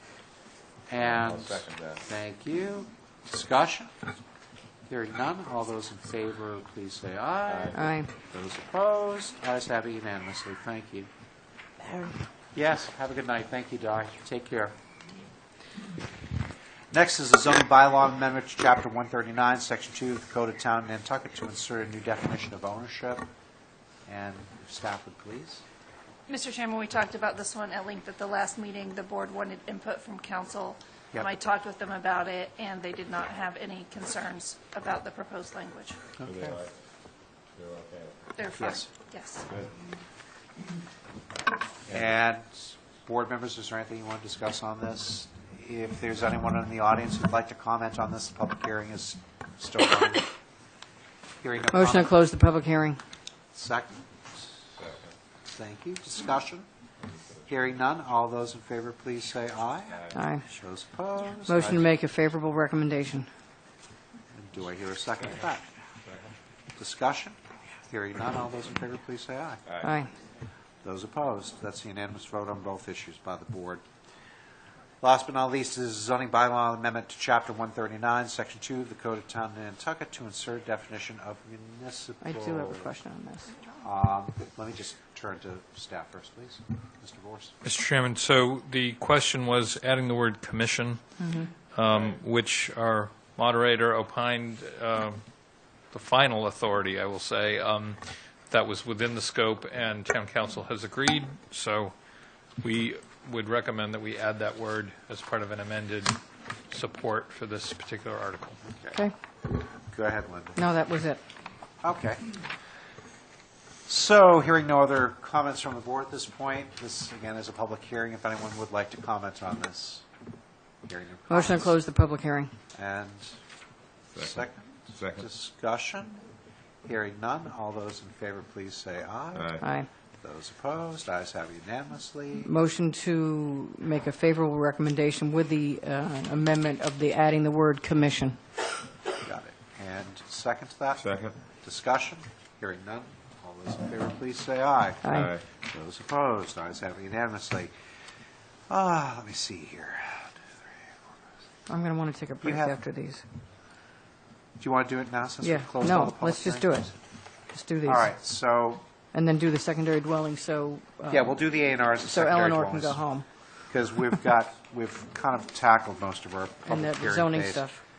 And, I'll second that. thank you. Discussion? Hearing none, all those in favor, please say aye. Aye. Those opposed, ayes have it unanimously, thank you. Yes, have a good night, thank you, Di, take care. Next is the zoning bylaw amendment to Chapter 139, Section 2 of the Code of Town of Nantucket to insert a new definition of ownership, and if staff would please. Mr. Chairman, we talked about this one at length at the last meeting. The board wanted input from council. Yep. Um, I talked with them about it, and they did not have any concerns about the proposed language. are they like, they're okay? They're fine. Uh, Yes. Yes. And, board members, is there anything you want to discuss on this? If there's anyone in the audience who'd like to comment on this, the public hearing is still on. Hearing no Motion to comment. close the public hearing. Second. Thank you. Discussion? Hearing none. All those in favor, please say aye. Aye. Shows opposed. Motion to make a favorable recommendation. Do I hear a second to that? Discussion? Hearing none. All those in favor, please say aye. Aye. Those opposed, that's the unanimous vote on both issues by the board. Last but not least is zoning bylaw amendment to Chapter 139, Section 2 of the Code of Town of Nantucket to insert definition of municipal. I do have a question on this. Um, Let me just turn to staff first, please. Mr. Vorse? Mr. Chairman, so the question was adding the word "commission," um, which our moderator opined, um, the final authority, I will say, um, that was within the scope, and town council has agreed, so we would recommend that we add that word as part of an amended support for this particular article. Okay? Go ahead, Linda. No, that was it. Okay. So, hearing no other comments from the board at this point, this, again, is a public hearing, if anyone would like to comment on this. hearing no Motion to comments. close the public hearing. And second? Second. Second. Discussion? Hearing none, all those in favor, please say aye. Aye. Those opposed, ayes have unanimously. Motion to make a favorable recommendation with the uh, amendment of the adding the word commission. Got it. And second to that? Second. Discussion? Hearing none, all those in favor, please say aye. Aye. Those opposed, ayes have unanimously. Ah, let me see here. I'm going to want to take a break have- after these. Do you want to do it now since Yeah, we've closed all the no, public let's just do it. hearings? Let's do these. All right, so, And then do the secondary dwelling, so. uh, yeah, we'll do the A and Rs and So secondary Eleanor can go home. Because we've got, we've kind of tackled most of our And public the hearing zoning phase. stuff.